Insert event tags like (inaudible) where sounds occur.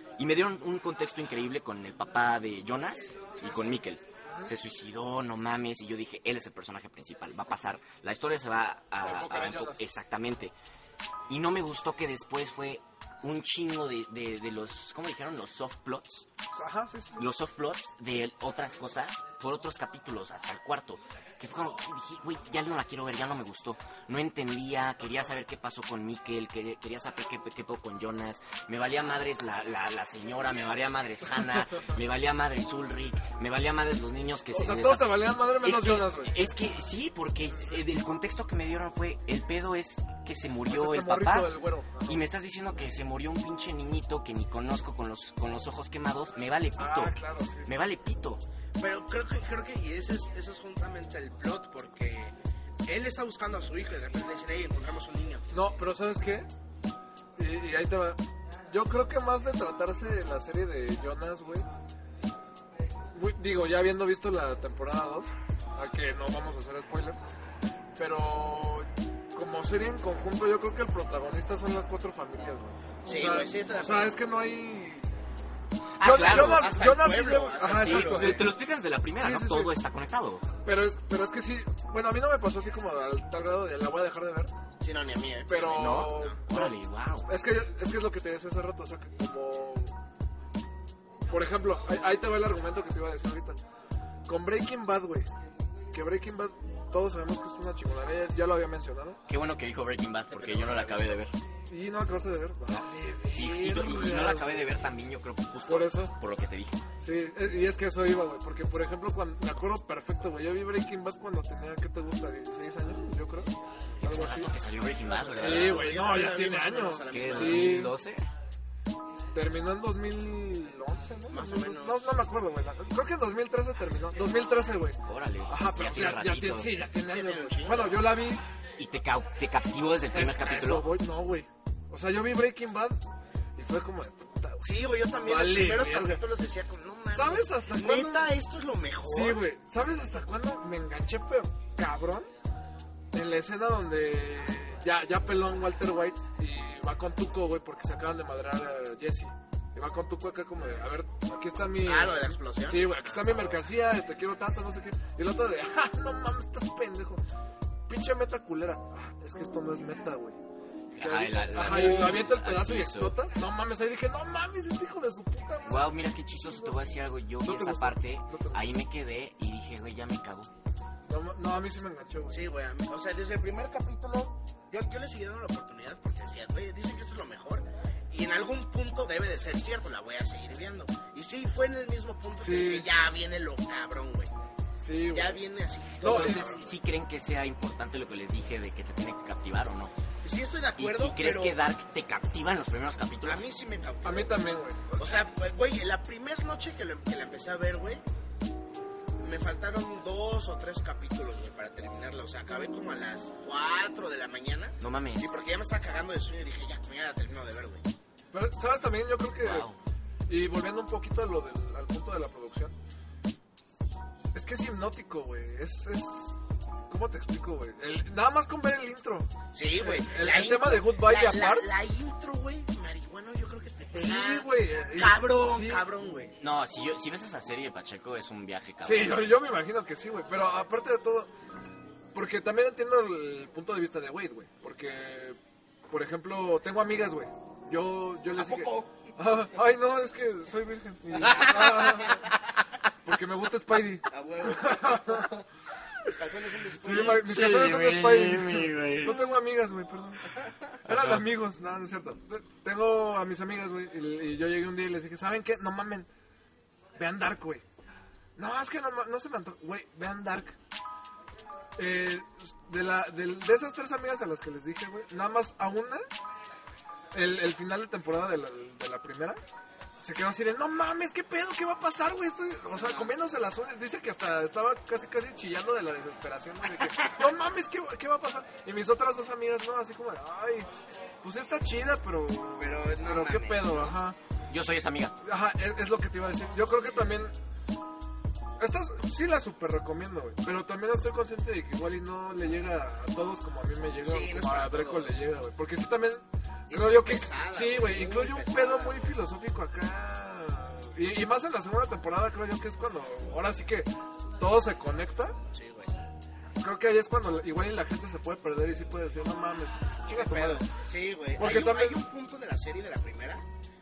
Y me dieron un contexto increíble con el papá de Jonas y con Mikkel. Se suicidó, no mames, y yo dije, él es el personaje principal, va a pasar, la historia se va a... Va a enfocar a- en Jonas. exactamente. Y no me gustó que después fue un chingo de, de- de los, ¿cómo dijeron? Los soft plots Pues, Ajá, sí, sí. sí. los soft plots de otras cosas por otros capítulos, hasta el cuarto. Que fue como, que dije, güey, ya no la quiero ver, ya no me gustó. No entendía, quería saber qué pasó con Mikkel, que- quería saber qué, qué pasó con Jonas. Me valía madres la, la, la señora, me valía madres (laughs) Hannah, me valía madres Ulrich, me valía madres los niños que O se sea, desa- todos te valían madre menos es que, Jonas, güey. es que sí, porque eh, del contexto que me dieron fue, el pedo es que se murió Pues el este papá. morrito del güero. Y me estás diciendo que se murió un pinche niñito que ni conozco con los, con los ojos quemados. Me vale pito. Ah, claro, sí. Me vale pito. Pero creo que, creo que y ese es, eso es justamente el plot, porque él está buscando a su hijo y de repente le dicen, hey, encontramos un niño. No, pero ¿sabes qué? Y, y ahí te va. Yo creo que más de tratarse de la serie de Jonas, güey. Muy- Digo, ya habiendo visto la temporada 2, a que no vamos a hacer spoilers. Pero como serie en conjunto, yo creo que el protagonista son las cuatro familias, güey. Sí, o sea, güey, sí, está de o sea, acuerdo. es que no hay. Ah, yo, claro, yo nas- hasta yo el nací pueblo, llevo- hasta Ajá, el exacto. pueblo, Te, güey. te lo explicas desde la primera, Sí, ¿no? sí, sí. Todo está conectado. Pero es, pero es que sí. Bueno, a mí no me pasó así como al tal grado de la voy a dejar de ver. Sí, no, ni a mí, ¿eh? Pero. ¿No? Órale, wow. Es que, es que es lo que te decía hace rato, o sea, que como... Por ejemplo, ahí, ahí te va el argumento que te iba a decir ahorita. Con Breaking Bad, güey. Que Breaking Bad, todos sabemos que es una chingonería, ya lo había mencionado. Qué bueno que dijo Breaking Bad, porque yo no la acabé de ver. Y no acabaste de ver. No. Y, y- y no la acabé de ver también, yo creo, justo Por eso. por lo que te dije. Sí, es- y es que eso iba, güey. Porque, por ejemplo, cuando, me acuerdo perfecto, güey. Yo vi Breaking Bad cuando tenía, ¿qué te gusta? 16 años, yo creo. Qué Algo así. rato que salió Breaking Bad, ¿verdad? Sí, güey. No, ya tiene Más o menos años. a la ¿Qué, misma Sí. 2012? Terminó en 2011, ¿no? Más o menos. No, no me acuerdo, güey. la- Creo que en 2013 terminó. 2013, güey. Órale. Ajá, sí, pero hace ya, ya ratito. tiene, sí, ya tiene años, tiene un güey. chingo. Bueno, yo la vi. Y te, cau- te captivó desde el primer es- Eso, capítulo. voy, no, güey. O sea, yo vi Breaking Bad y fue como de puta, güey. Sí, güey, yo también Vale, los primeros verga. capítulos decía como, no mames. ¿Sabes hasta cuándo? eh. Neta, esto es lo mejor. Sí, güey. ¿Sabes hasta cuándo me enganché, pero cabrón? en la escena donde ya, ya pelón Walter White y va con Tuco, güey, porque se acaban de madrar a Jesse. Y va con Tuco acá como de, a ver, aquí está mi... Ah, lo de la explosión. Sí, güey, aquí está mi mercancía, este, quiero tanto, no sé qué. Y el otro de, ah, no mames, estás pendejo. Pinche meta culera. Ah, es que esto no es meta, güey. Que Ay, la- la- ajá, y lo avienta el la- pedazo y eso. explota. No mames, ahí dije, no mames, este hijo de su puta madre. Wow, mira qué chistoso, te voy a decir algo. Yo No vi te esa gustó, parte, no te gustó. ahí me quedé y dije, güey, ya me cagó. No, ma- no, a mí sí me enganchó, güey. Sí, güey. a mí- O sea, desde el primer capítulo, yo, yo le seguí dando la oportunidad porque decía, güey, dicen que esto es lo mejor. Y en algún punto debe de ser cierto, la voy a seguir viendo. Y sí, fue en el mismo punto Sí. que dije, ya viene lo cabrón, güey. Sí, güey. Ya viene así. No, eh. todo Entonces, cabrón. ¿sí creen que sea importante lo que les dije de que te tiene que captivar o no? Sí, estoy de ¿Y, acuerdo, y crees pero que Dark te captiva en los primeros a capítulos? mí sí me cautivó. A mí también, güey. O sea, pues, güey, la primera noche que, lo- que la empecé a ver, güey, me faltaron dos o tres capítulos, güey, para terminarla. O sea, acabé como a las 4 de la mañana. No mames. Y porque ya me estaba cagando de sueño y dije, ya, ya la termino de ver, güey. Pero, ¿sabes también? Yo creo que... Wow. Y volviendo un poquito a lo del, al punto de la producción. Es que es hipnótico, güey. Es, es... ¿Cómo te explico, güey? El- Nada más con ver el intro. Sí, güey. El- La el tema de Goodbye la- y la- Apart. La, intro, güey, marihuana, yo creo que te pega. Sí, güey. eh, Y- Cabrón, sí. cabrón, güey. No, si, yo, si ves esa serie de Pacheco es un viaje cabrón. Sí, yo, yo me imagino que sí, güey. Pero aparte de todo, porque también entiendo el punto de vista de Wade, güey. Porque, por ejemplo, tengo amigas, güey. Yo, yo les dije. "Ah, ay, no, es que soy virgen. (laughs) Y- ah, porque me gusta Spidey. A huevo. Los calzones son de Sí, Spidey. ma- mis canciones son de Spidey. No tengo amigas, güey, perdón. Eran amigos, no, no es cierto. Tengo a mis amigas, güey, y, y yo llegué un día y les dije, ¿saben qué? No mamen, vean Dark, güey. No, es que no, ma- no se me antoja, güey, vean Dark. Eh, de, la, del- de esas tres amigas a las que les dije, güey, nada más a una, el, el final de temporada de la, de la primera, se quedó así de, no mames, ¿qué pedo? ¿Qué va a pasar, güey? Estoy- o sea, comiéndose las uñas. Dice que hasta estaba casi, casi chillando de la desesperación, güey, de que, no mames, ¿qué, va- qué va a pasar? Y mis otras dos amigas, no, así como, de, ay, pues está chida, pero... Pero, no pero ¿qué mames, pedo? Ajá. Yo soy esa amiga. Ajá, es, es lo que te iba a decir. Yo creo que también... Estas sí las super recomiendo, güey. Pero también estoy consciente de que igual y no le llega a todos como a mí me llega Sí, o no es como para a Dreco todos. le llega, güey. Porque sí también... Es Creo muy yo que... pesada, sí, güey. muy Incluye un pesada. pedo muy filosófico acá. Y, y más en la segunda temporada creo yo que es cuando... Ahora sí que todo se conecta. Sí, güey. Creo que ahí es cuando igual y la gente se puede perder y sí puede decir, no mames, chinga tu madre. Sí, güey. Porque Hay, un- también- hay un punto de la serie de la primera